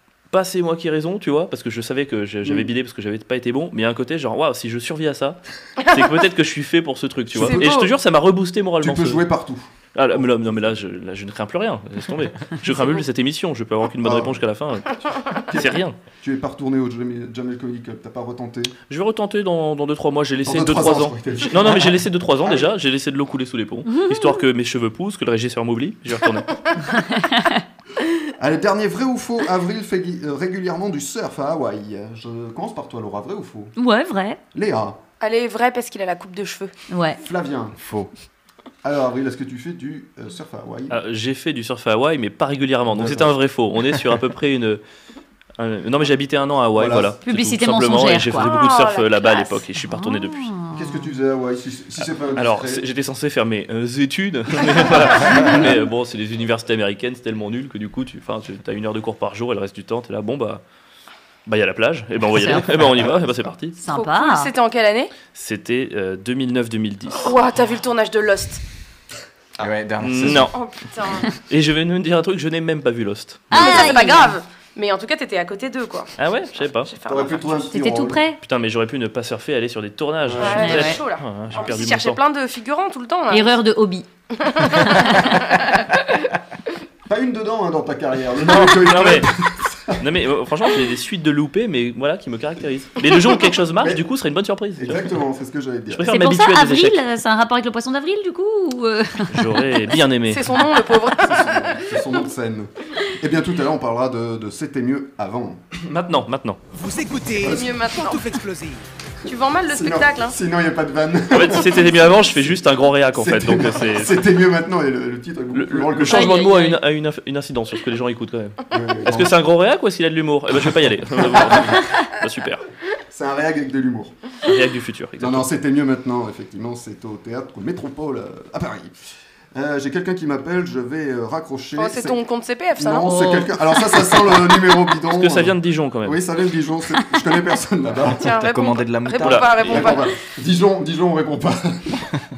pas c'est moi qui ai raison, tu vois, parce que je savais que je- j'avais Mm. bidé parce que j'avais pas été bon, mais à un côté, genre, waouh, si je survis à ça, c'est que peut-être que je suis fait pour ce truc, tu hein. vois. C'est Et je beau. te jure, ça m'a reboosté Tu moralement. peux ce- jouer partout. Ah, là, mais là, non, mais là je, là, je ne crains plus rien, laisse tomber. Je crains même plus cette émission, je peux avoir qu'une bonne Ah. réponse qu'à la fin. C'est rien. Tu es pas retourné au Jamel Jamel Comedy Club, t'as pas retenté. Je vais retenter dans 2-3 mois. J'ai laissé Dans deux, 2-3 trois ans, je ans. crois que t'as dit. Non, non, mais j'ai laissé 2-3 ans Ah déjà. J'ai laissé de l'eau couler sous les ponts. Histoire que mes cheveux poussent, que le régisseur m'oublie. Je vais retourner. Allez, dernier vrai ou faux, Avril fait gui- euh, régulièrement du surf à Hawaï. Je commence par toi Laura, vrai ou faux Ouais vrai. Léa, Allez, vrai parce qu'il a la coupe de cheveux. Ouais. Flavien. Faux. Alors Avril, est-ce que tu fais du euh, surf à Hawaï Ah, j'ai fait du surf à Hawaï, mais pas régulièrement. Donc D'accord. c'est un vrai faux. On est sur à peu près une. un- Non, mais j'habitait un an à Hawaï, Voilà. voilà. Publicité C'est tout, tout simplement. mensongère, Et J'ai fait quoi. beaucoup de surf Oh, la euh, là-bas à classe. l'époque et je suis pas retourné depuis. Ah. Qu'est-ce que tu faisais à Hawaï si, si c'est pas indiscret Alors, c'est- j'étais censé faire mes euh, études, mais, voilà. Mais, euh, bon, c'est les universités américaines, c'est tellement nul que du coup, tu as une heure de cours par jour et le reste du temps, t'es là, bon, bah, bah, il y a la plage, et ben on va y aller, et ben on y va, et ben c'est parti. Trop Sympa. cool. C'était en quelle année C'était euh, 2009-2010. Ouah, t'as vu le tournage de Lost Ah ouais, dernière saison. Mm, Non. Oh putain. Et je vais nous dire un truc, je n'ai même pas vu Lost. Mais Ah, ça, c'est pas Aïe. grave. Mais en tout cas, t'étais à côté d'eux, quoi. Ah ouais, je savais pas. J'ai fait un T'aurais enfer. pu trouver un petit T'étais tout rôle. prêt Putain, mais j'aurais pu ne pas surfer, aller sur des tournages. Ouais, Je suis ouais, bête. chaud, là. Ah, J'ai En plus, perdu ils mon temps. cherchaient plein de figurants tout le temps, hein. là. Erreur de hobby. Pas une dedans hein, dans ta carrière. Le nom que- Non mais, non mais euh, franchement, j'ai des suites de loupés, mais voilà, qui me caractérisent. Mais le jour où quelque chose marche, Mais- du coup, ce serait une bonne surprise. Exactement, c'est ce que j'allais te dire. Je préfère C'est pour ça, m'habituer à des avril, échecs. euh, c'est un rapport avec le poisson d'avril, du coup ou, euh, J'aurais bien aimé. C'est son nom, le pauvre. C'est son nom de scène. Et bien tout à l'heure, on parlera de, de C'était mieux avant. Maintenant, maintenant. Vous écoutez C'est mieux maintenant. Pantoufle Explosive. Tu vends mal le Sinon- spectacle, hein. Sinon, il n'y a pas de vanne. En fait, si c'était mieux avant, je fais juste un grand réac en fait. C'était- Donc euh, c'est. C'était mieux maintenant et le, le titre est beaucoup Le, plus drôle le- que le ça. changement de mot a Aïe, aïe, une, a une inf- une incidence sur ce que les gens écoutent quand même. Ouais, ouais, Est-ce que bon. c'est un grand réac ou est-ce qu'il a de l'humour Eh ben, je vais pas y aller. Bah, super. C'est un réag avec de l'humour. Réac du futur. Non, exactement. non, c'était mieux maintenant, effectivement. C'est au théâtre Métropole euh, à Paris. Euh, J'ai quelqu'un qui m'appelle, je vais euh, raccrocher. Oh, c'est ton compte CPF, ça. hein Non, non c'est Oh. quelqu'un. Alors ça, ça sent le numéro bidon. euh, Parce que ça vient de Dijon quand même. Oui, ça vient de Dijon. c'est- Je connais personne là-bas. Tiens, T'as réponds commandé pas. de la moutarde. Réponds pas, réponds Répond pas. pas. Dijon, Dijon, on répond pas.